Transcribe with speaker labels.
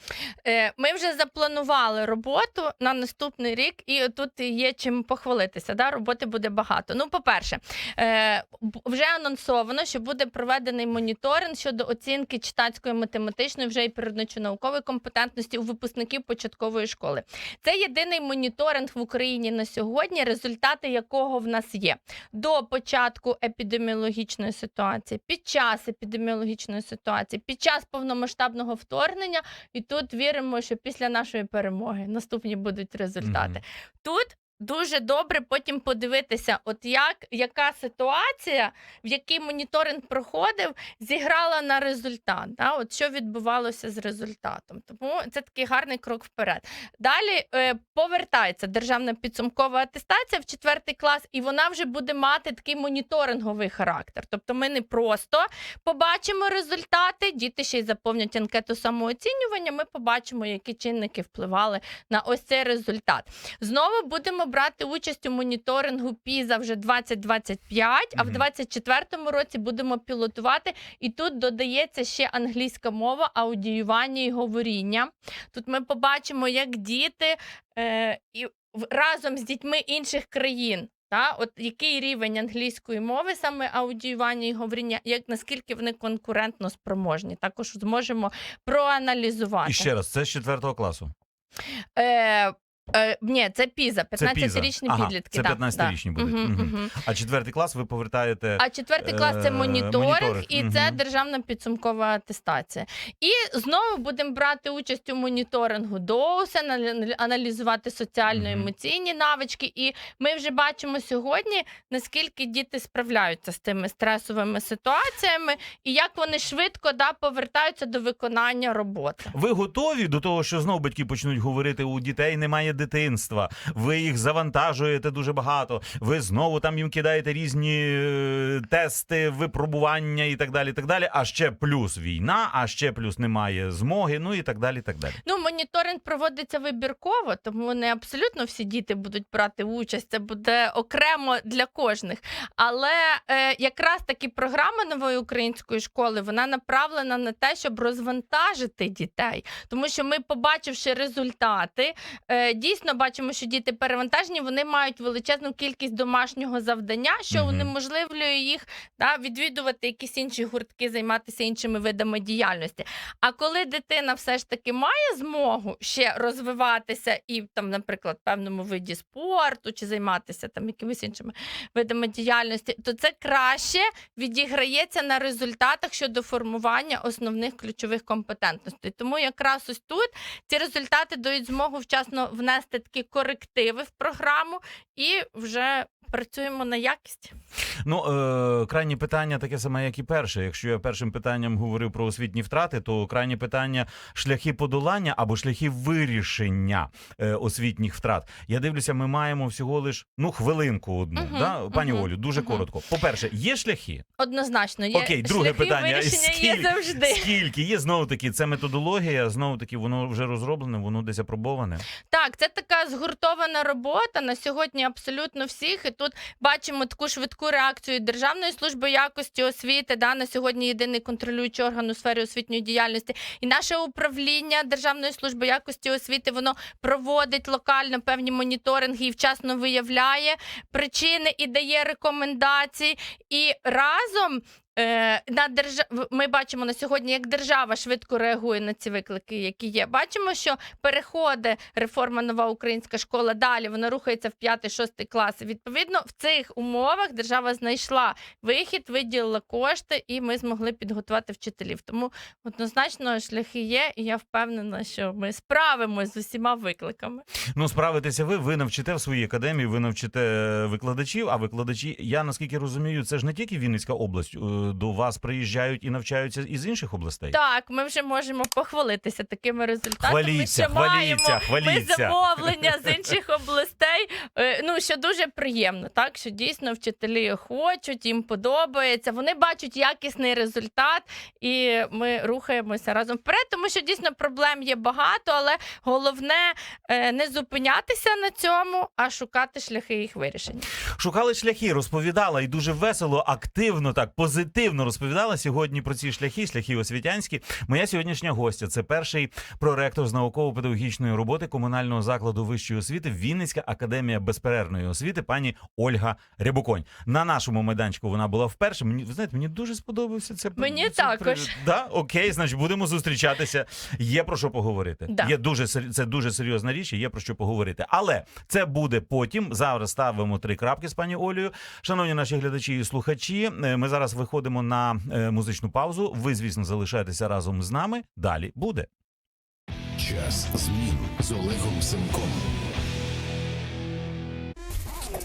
Speaker 1: Е, Ми вже запланували роботу на наступний рік, і тут є чим похвалитися. Да? Роботи буде багато. Ну, по-перше, е, вже анонсовано, що буде проведений моніторинг щодо оцінки читацької математичної вже і природничо-наукової компетентності у випускників початкової школи. Це єдиний моніторинг в Україні на сьогодні, результати якого в нас є до початку епідеміологічної ситуації, під час епідеміологічної ситуації, під час повномасштабного вторгнення. І тут віримо, що після нашої перемоги наступні будуть результати.
Speaker 2: Мгм.
Speaker 1: Тут дуже добре потім подивитися, от як яка ситуація, в який моніторинг проходив, зіграла на результат. Да? От що відбувалося з результатом. Тому це такий гарний крок вперед. Далі е, повертається державна підсумкова атестація в четвертий клас, і вона вже буде мати такий моніторинговий характер. Тобто, ми не просто побачимо результати, діти ще й заповнять анкету самооцінювання. Ми побачимо, які чинники впливали на ось цей результат. Знову будемо брати участь у моніторингу ПІЗа вже 2025, а в 2024 році будемо пілотувати. І тут додається ще англійська мова, аудіювання і говоріння. Тут ми побачимо, як діти е, і разом з дітьми інших країн. Та, от який рівень англійської мови, саме аудіювання і говоріння, як наскільки вони конкурентно спроможні, також зможемо проаналізувати.
Speaker 2: І ще раз, це з четвертого класу.
Speaker 1: Е, е, ні, це піза,
Speaker 2: Це піза.
Speaker 1: 15-річні
Speaker 2: Ага,
Speaker 1: підлітки.
Speaker 2: це
Speaker 1: да,
Speaker 2: 15-річні
Speaker 1: да.
Speaker 2: будуть.
Speaker 1: Мгм.
Speaker 2: мгм. А четвертий клас ви повертаєте.
Speaker 1: А четвертий клас це
Speaker 2: Е,
Speaker 1: моніторинг,
Speaker 2: моніторинг,
Speaker 1: і це державна підсумкова атестація. І знову будемо брати участь у моніторингу ДОУСа, аналізувати соціально-емоційні навички. І ми вже бачимо сьогодні, наскільки діти справляються з тими стресовими ситуаціями, і як вони швидко да, повертаються до виконання роботи.
Speaker 2: Ви готові до того, що знову батьки почнуть говорити, у дітей немає дитинства, ви їх завантажуєте дуже багато, ви знову там їм кидаєте різні е, тести, випробування і так далі. так далі. А ще плюс війна, а ще плюс немає змоги, ну і так далі. так далі.
Speaker 1: Ну, моніторинг проводиться вибірково, тому не абсолютно всі діти будуть брати участь. Це буде окремо для кожних. Але е, якраз таки програма нової української школи вона направлена на те, щоб розвантажити дітей, тому що ми, побачивши результати, е, дійсно бачимо, що діти перевантажені, вони мають величезну кількість домашнього завдання, що унеможливлює їх да, відвідувати якісь інші гуртки, займатися іншими видами діяльності. А коли дитина все ж таки має змогу ще розвиватися і там, наприклад, в певному виді спорту чи займатися там якимись іншими видами діяльності, то це краще відіграється на результатах щодо формування основних ключових компетентностей. Тому якраз ось тут ці результати дають змогу вчасно внести такі корективи в програму і вже працюємо на якість.
Speaker 2: Ну, е, крайнє питання таке саме, як і перше. Якщо я першим питанням говорив про освітні втрати, то крайнє питання шляхи подолання або шляхи вирішення е, освітніх втрат. Я дивлюся, ми маємо всього лиш ну хвилинку одну.
Speaker 1: Мгм,
Speaker 2: да? Пані
Speaker 1: мгм,
Speaker 2: Олю, дуже
Speaker 1: мгм.
Speaker 2: коротко. По-перше, є шляхи?
Speaker 1: Однозначно, є
Speaker 2: Окей, друге
Speaker 1: шляхи
Speaker 2: питання.
Speaker 1: вирішення
Speaker 2: Скільки-
Speaker 1: є завжди.
Speaker 2: Скільки є знову таки, це методологія, знову таки, воно вже розроблене, воно десь апробоване.
Speaker 1: Так, це така згуртована робота на сьогодні абсолютно всіх. Тут бачимо таку швидку реакцію Державної служби якості освіти. Да, на сьогодні єдиний контролюючий орган у сфері освітньої діяльності. І наше управління Державної служби якості освіти воно проводить локально певні моніторинги і вчасно виявляє причини і дає рекомендації. І разом. Е, на держав... Ми бачимо на сьогодні, як держава швидко реагує на ці виклики, які є. Бачимо, що переходить реформа нова українська школа. Далі вона рухається в 5-6 класи. Відповідно, в цих умовах держава знайшла вихід, виділила кошти, і ми змогли підготувати вчителів. Тому однозначно шляхи є, і я впевнена, що ми справимось з усіма викликами.
Speaker 2: Ну, справитеся ви, ви навчите в своїй академії, ви навчите е, викладачів. А викладачі, я наскільки розумію, це ж не тільки Вінницька область. До вас приїжджають і навчаються із інших областей.
Speaker 1: Так, ми вже можемо похвалитися такими результатами.
Speaker 2: Хваліться,
Speaker 1: що маємо
Speaker 2: хваліться,
Speaker 1: Ми замовлення з інших областей. Е, Ну що дуже приємно, так що дійсно вчителі хочуть, їм подобається. Вони бачать якісний результат, і ми рухаємося разом вперед. Тому що дійсно проблем є багато, але головне е, не зупинятися на цьому, а шукати шляхи їх вирішення.
Speaker 2: Шукали шляхи, розповідала і дуже весело, активно, так позитивно. Активно розповідала сьогодні про ці шляхи, шляхи освітянські. Моя сьогоднішня гостя це перший проректор з науково-педагогічної роботи комунального закладу вищої освіти Вінницька академія безперервної освіти, пані Ольга Рябоконь. На нашому майданчику вона була вперше. Мені ви знаєте, мені дуже сподобався це.
Speaker 1: Мені
Speaker 2: це
Speaker 1: також.
Speaker 2: Да? Окей, значить, будемо зустрічатися. Є про що поговорити.
Speaker 1: Да.
Speaker 2: Є дуже це дуже серйозна річ, і є про що поговорити. Але це буде потім. Зараз ставимо три крапки з пані Олею. Шановні наші глядачі і слухачі. е, Ми зараз виходимо на е, музичну паузу. Ви, звісно, залишайтеся разом з нами. Далі буде.
Speaker 3: Час змін з Олегом Семком.